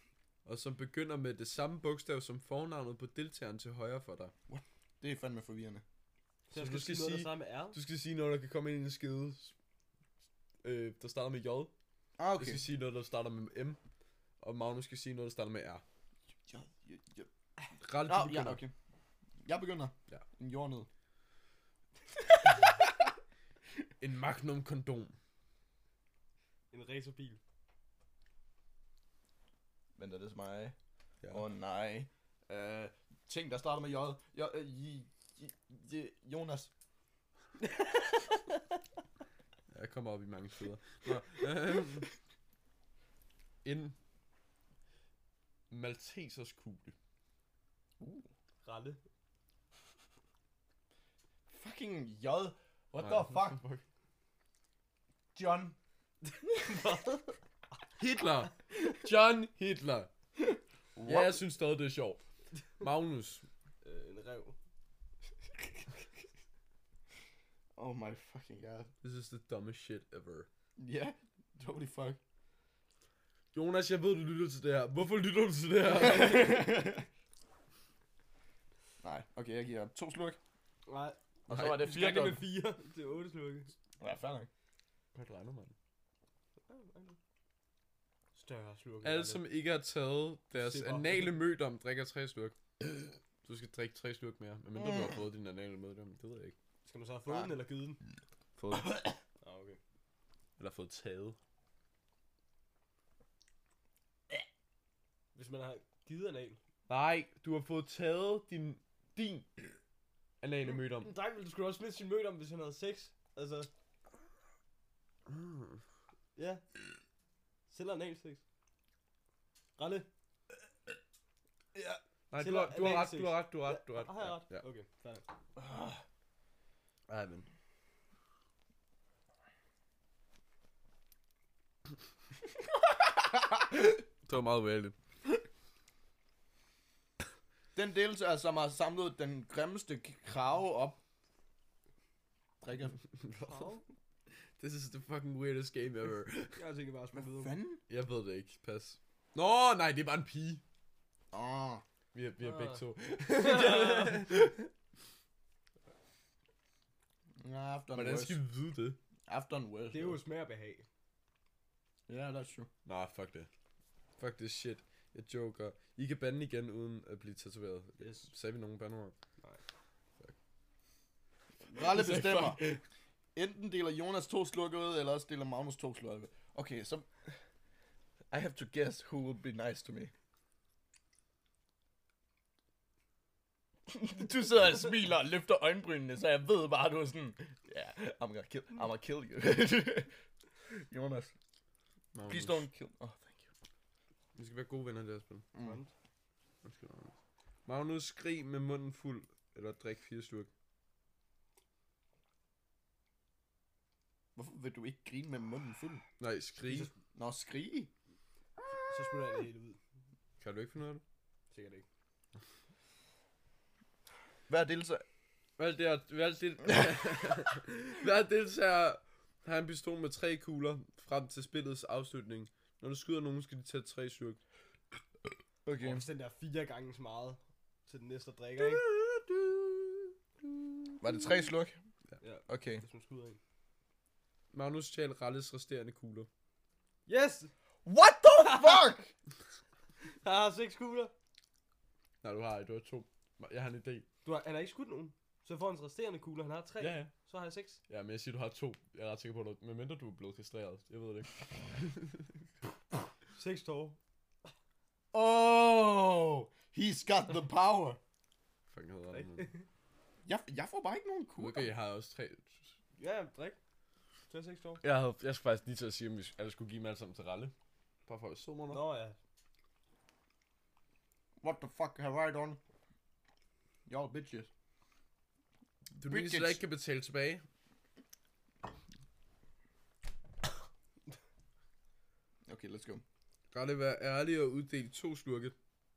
og som begynder med det samme bogstav som fornavnet på deltageren til højre for dig. Det er fandme forvirrende. Så jeg du skal skal sige noget, der sige- starter med R. Du skal sige noget, der kan komme ind i en skede, øh, der starter med J. Okay. Ah, Jeg skal sige noget, der starter med M. Og Magnus skal sige noget, der starter med R. Jo, jo, jo. Ret, Nå, ja, okay. Jeg begynder. Ja. En jordnød. En magnum kondom. En racerbil. Vent, er det så mig? Ja. Åh oh, nej. Uh, ting, der starter med J. J, øh, J, J, J Jonas. Jeg kommer op i mange steder. Nå, øhm, en Maltesers kugle. Ralle. Fucking J. What the fuck? John. Hitler! John Hitler! Ja, jeg synes stadig, det er sjovt. Magnus. Øh, en rev. Oh my fucking god. This is the dumbest shit ever. Ja, yeah. holy fuck. Jonas, jeg ved, du lytter til det her. Hvorfor lytter du til det her? Nej, okay, jeg giver to sluk. Nej, Og så Nej, var det vi fire skal ikke gange. med fire. Det er otte slukke. Ja, fair nok. Hvad regner man? Større slukke. Alle, som ikke har taget deres Sipper. anale mødom, drikker tre slurk. Du skal drikke tre slurk mere, medmindre du har fået din anale mødom. Det ved jeg ikke. Skal man så have fået Nej. den eller givet den? Fået, Ah, okay. eller fået taget. Hvis man har givet anal. Nej, du har fået taget din, din anale mødom. En dreng ville sgu da også miste sin møde om, hvis han havde sex. Altså. Ja. Selv anal sex. Ralle. Nej, du Tæller har, du har ret, analsex. du har ret, du har ret, du har ret. Har jeg ret? Ja. Okay, fair nok. Ah. Ej, men. det var meget uærligt. Den deltager, som har samlet den grimmeste krave op. Drikker. This is the fucking weirdest game ever. Jeg tænker bare at spille videre. Fanden? Jeg ved det ikke, pas. Nå, nej, det er bare en pige. Åh. Oh. Vi er, vi Ah. er begge to. After Hvordan West. skal vi vide det? After West. Det er jo smag og behag. Ja, that's true. Nå, fuck det. Fuck det shit. Jeg joker. I kan bande igen, uden at blive tatoveret. Yes. Sagde vi nogen bandeord? Ralle bestemmer. Enten deler Jonas to slukke ud, eller også deler Magnus to slukke ud. Okay, så... I have to guess who would be nice to me. du sidder og smiler og løfter øjenbrynene, så jeg ved bare, du er sådan... Ja, yeah, I'm gonna kill, I'm gonna kill you. Jonas, Magnus. please don't kill... Oh, thank you. Vi skal være gode venner i det her spil. Mm. Undskyld, Magnus. Magnus, skrig med munden fuld Eller drikke fire slurk. Hvorfor vil du ikke grine med munden fuld? Nej, skrige. Nå, skrige. Så smutter jeg det helt ud. Kan du ikke finde ud af det? Sikkert ikke. Hver deltager... Hver der, hver del... hver deltager har en pistol med tre kugler frem til spillets afslutning. Når du skyder nogen, skal de tage tre slurk. Okay. Hvis den der fire gange så meget til den næste, der drikker, ikke? Var det tre sluk? Ja. Okay. Hvis man skyder en. Magnus stjal Ralles resterende kugler. Yes! What the fuck? Han har seks kugler. Nej, du har ej, du har to. Jeg har en idé. Du har, han har ikke skudt nogen. Så får hans resterende kugler. Han har tre. Ja, ja. Så har jeg seks. Ja, men jeg siger, du har to. Jeg er ret sikker på, at du, medmindre du er blevet kastreret. Jeg ved det ikke. Seks tårer. Oh, he's got the power. Fucking hedder Drik. det. Jeg, jeg får bare ikke nogen men- kugler. Okay, jeg har også tre. Ja, drik. Så er seks tårer. Jeg, havde, jeg skulle faktisk lige til at sige, om vi skulle, skulle give dem alle sammen til Ralle. Bare for at så mig Nå ja. What the fuck have I done? Y'all bitches. Du er den eneste, der ikke kan betale tilbage. Okay, let's go. Ralle, vær ærlig og uddel to slurke,